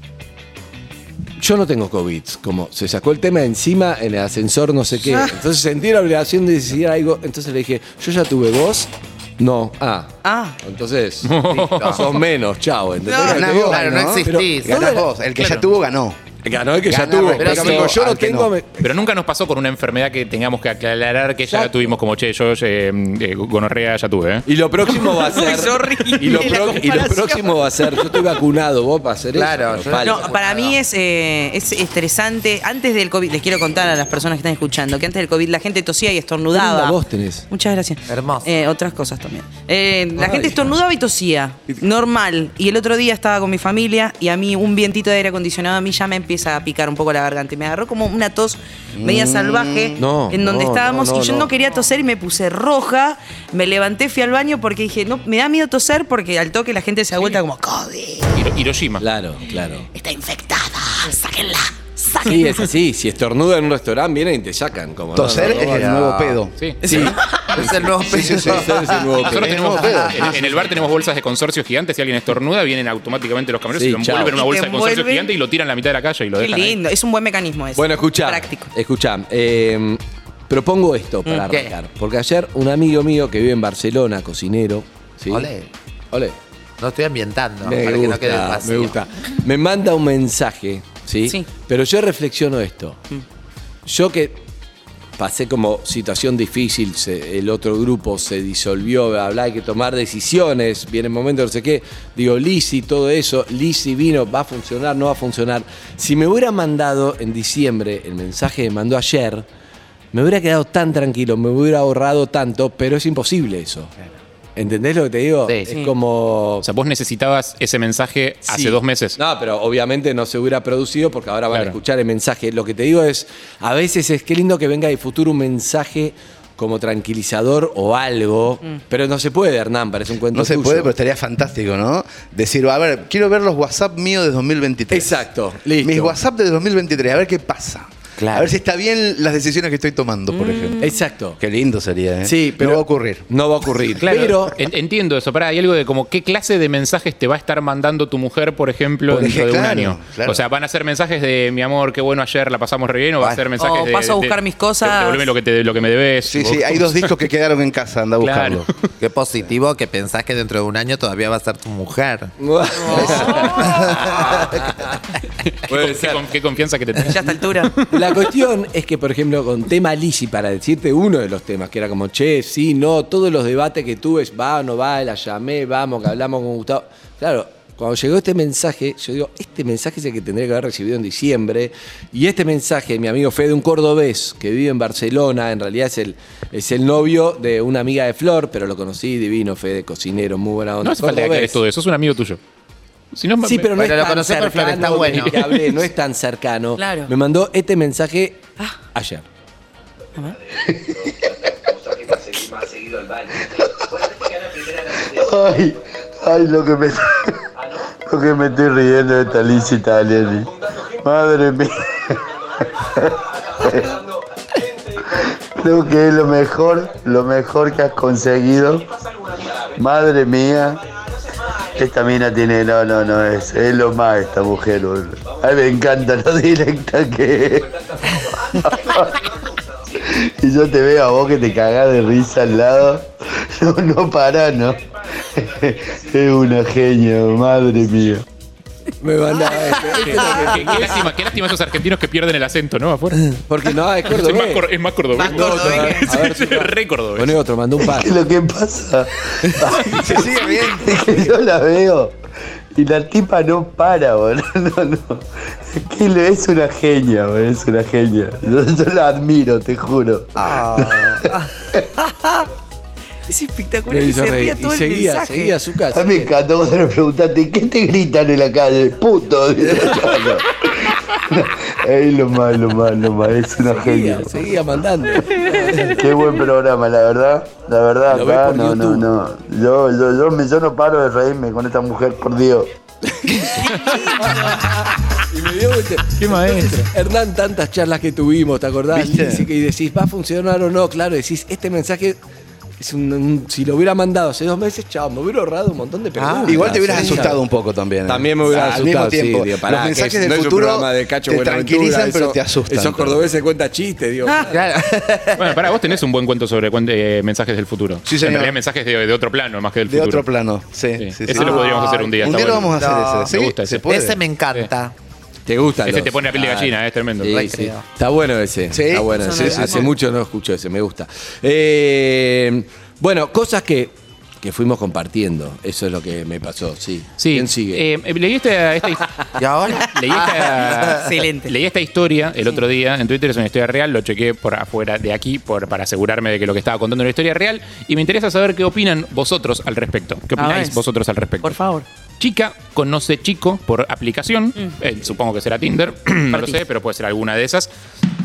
Yo no tengo COVID, como se sacó el tema de encima en el ascensor, no sé qué. Entonces sentí la obligación de decir algo. Entonces le dije, yo ya tuve voz. No, ah. Ah. Entonces, listo, sos menos, chao. ¿entendés? No, Te Ganás digo, vos, Claro, no ¿no? existís. Pero- Ganás vos. El que Claro. ya tuvo, ganó. Ganó el que ya Gana tuvo. respecto Pero amigo, yo no al que tengo. no. me- Pero nunca nos pasó con una enfermedad que tengamos que aclarar que ya Exacto. tuvimos como, che, yo eh, eh, gonorrea ya tuve, ¿eh? Y lo próximo va a ser. Es horrible y, lo pro- la y lo comparación. próximo va a ser. Yo estoy vacunado, vos para hacer Claro, eso. yo- Pero falta. No, para mí es, eh, es estresante. Antes del COVID, les quiero contar a las personas que están escuchando que antes del COVID la gente tosía y Qué estornudaba. linda voz tenés. Muchas gracias. Hermoso. Eh, otras cosas también. Eh, la Ay. gente estornudaba y tosía. Normal. Y el otro día estaba con mi familia y a mí un vientito de aire acondicionado a mí ya me empieza a picar un poco la garganta. Y me agarró como una tos media salvaje Mm. No, en donde no, estábamos no, no, y yo no. no quería toser y me puse roja. Me levanté, fui al baño porque dije, no, me da miedo toser porque al toque la gente se da vuelta como, COVID, Hiro- Hiroshima. Claro, claro. está infectada, sáquenla, sáquenla. Sí, es así. Si estornuda en un restaurante, vienen y te sacan. Como, no, Toser no, es no, el no. nuevo pedo. Sí. Sí, Es el nuevo sí, sí, sí, toser es el nuevo pedo. Nosotros tenemos, Nuevo pedo. en, en el bar tenemos bolsas de consorcio gigantes. Si alguien estornuda, vienen automáticamente los camioneros Sí, y lo envuelven chao. en una Y bolsa te de consorcio envuelven. gigante y lo tiran en la mitad de la calle y lo Qué dejan. ahí. lindo, es un buen mecanismo ese. Bueno, escuchá. Práctico. Escuchá. eh, Propongo esto para ¿qué? arrancar. Porque ayer un amigo mío que vive en Barcelona, cocinero. ¿sí? Ole. Ole. No estoy ambientando me para gusta, que no quede vacío. me gusta. Me manda un mensaje, ¿sí? Sí. Pero yo reflexiono esto. Yo que pasé como situación difícil, se- el otro grupo se disolvió, bla, bla, hay que tomar decisiones, viene el momento, no sé qué. Digo, Lisi, todo eso, Lisi vino, va a funcionar, no va a funcionar. Si me hubiera mandado en diciembre el mensaje que mandó ayer, me hubiera quedado tan tranquilo, me hubiera ahorrado tanto, pero es imposible eso. ¿Entendés lo que te digo? Sí. es Sí. como... O sea, vos necesitabas ese mensaje hace Sí. dos meses. No, pero obviamente no se hubiera producido porque ahora van a Claro. escuchar el mensaje. Lo que te digo es, a veces es que lindo que venga de futuro un mensaje como tranquilizador o algo, pero no se puede, Hernán, parece un cuento No se tuyo. puede, pero estaría fantástico, ¿no? Decir, a ver, quiero ver los WhatsApp míos de 2023. Exacto, listo. Mis WhatsApp de 2023, a ver qué pasa. Claro. A ver si está bien las decisiones que estoy tomando, por ejemplo. Exacto. Qué lindo sería, ¿eh? Sí, pero No va a ocurrir. No va a ocurrir, Claro, Eh, pero en- entiendo eso. Pará, hay algo de como qué clase de mensajes te va a estar mandando tu mujer, por ejemplo, Porque, dentro de un claro, año. claro. O sea, van a ser mensajes de mi amor, qué bueno ayer, la pasamos re bien, o va a ser mensajes O de. paso a de- buscar mis de- cosas. devolveme lo que, te- lo que me debes. Sí, o- sí, hay dos discos que quedaron en casa, anda a Claro. buscarlo. Qué positivo que pensás que dentro de un año todavía va a ser tu mujer. puede Qué, ser. con- qué confianza que te tenés. Ya a esta altura. La cuestión es que, por ejemplo, con tema Lisi, para decirte uno de los temas, que era como, che, sí, no, todos los debates que tuve, es, va o no va, la llamé, vamos, que hablamos con Gustavo. Claro, cuando llegó este mensaje, yo digo, este mensaje es el que tendría que haber recibido en diciembre. Y este mensaje, mi amigo Fede, un cordobés que vive en Barcelona, en realidad es el, es el novio de una amiga de Flor, pero lo conocí, divino, Fede, cocinero, muy buena onda. No hace falta que Cordobés. aclares todo eso, es un amigo tuyo. Si no, me- Sí, pero no Pero es lo tan conocés por Flor, cercano. está bueno. que hablé, no es tan cercano. Claro. Me mandó este mensaje Ah, ayer. Ay, ay, lo que me, lo que me estoy riendo de esta Liz Italiani. Madre mía. Creo que es lo mejor, lo mejor que has conseguido. Madre mía. Esta mina tiene, no, no, no, es, es lo más esta mujer. boludo. A mí me encanta lo directa que es. Y yo te veo a vos que te cagás de risa al lado. No, no pará, no. Es una genio, madre mía. Me este, van a. Ah. Qué, qué- qué lástima, qué lástima esos argentinos que pierden el acento, ¿no? Afuera. Porque no, es Es más, cordobés. cor- es más cordobés. Más cordobés. A ver, Sí, Zucca. re cordobés. Poné otro, mandó un par. ¿Qué es lo que pasa? Se sigue bien. Es que yo la veo y la tipa no para, boludo. No, no. Es que le- es una genia, boludo, es una genia. Yo, yo la admiro, te juro. Ah, Es Le espectacular. Y hizo se reír. ría Y todo el seguía, mensaje. seguía a su casa. A mí me encantó cuando le preguntaste, ¿qué te gritan en la calle? Puto. dice, no, no. Es lo más, lo más, lo más, es una genia. Seguía, seguía mandando. Qué buen programa, la verdad. La verdad, Lo ves acá, por no, no, YouTube. no. Yo, yo, yo, me- yo no paro de reírme con esta mujer, por Dios. Y me dio vuelta. Qué maestro. Hernán, tantas charlas que tuvimos, ¿te acordás? ¿Viste? Así que- Y decís, ¿va a funcionar o no? Claro, decís, este mensaje, es un- un- si lo hubiera mandado hace dos meses, chao, me hubiera ahorrado un montón de preguntas. Ah, Igual te hubieras Ah, Sí, asustado ya. un poco también. ¿eh? También me hubiera Al asustado, mismo tiempo, sí, digo, pará, los que mensajes es- del no es un futuro programa de Cacho te Buenaventura, tranquilizan, pero eso- te asustan. Esos cordobeses cuentan chistes, digo. Ah, Claro. Bueno, pará, vos tenés un buen cuento sobre cuen- eh, mensajes del futuro. Sí, señor. En realidad, mensajes de, de otro plano, más que del De futuro. otro plano. Sí, Sí. sí, sí. Ese lo podríamos hacer un día. Un está día lo bueno. vamos a No. hacer ese. Me ¿Sí? gusta ese. ¿Se puede? Ese me encanta. ¿Te gusta? Ese te pone la piel de gallina, es tremendo. Sí, Re sí. creo. Está bueno ese. Sí. Está bueno Son ese. los Hace mismos. mucho no escucho ese, me gusta. Eh, bueno, cosas que, que fuimos compartiendo. Eso es lo que me pasó, sí. Sí. ¿Quién sigue? Eh, leí esta, esta his- ¿Y ahora? leí esta- Excelente. leí esta historia el otro día en Twitter, es una historia real, lo chequé por afuera de aquí por, para asegurarme de que lo que estaba contando era una historia real y me interesa saber qué opinan vosotros al respecto. ¿Qué A opináis ver. vosotros al respecto? Por favor. Chica conoce chico por aplicación, Eh, supongo que será Tinder, no lo sé, pero puede ser alguna de esas.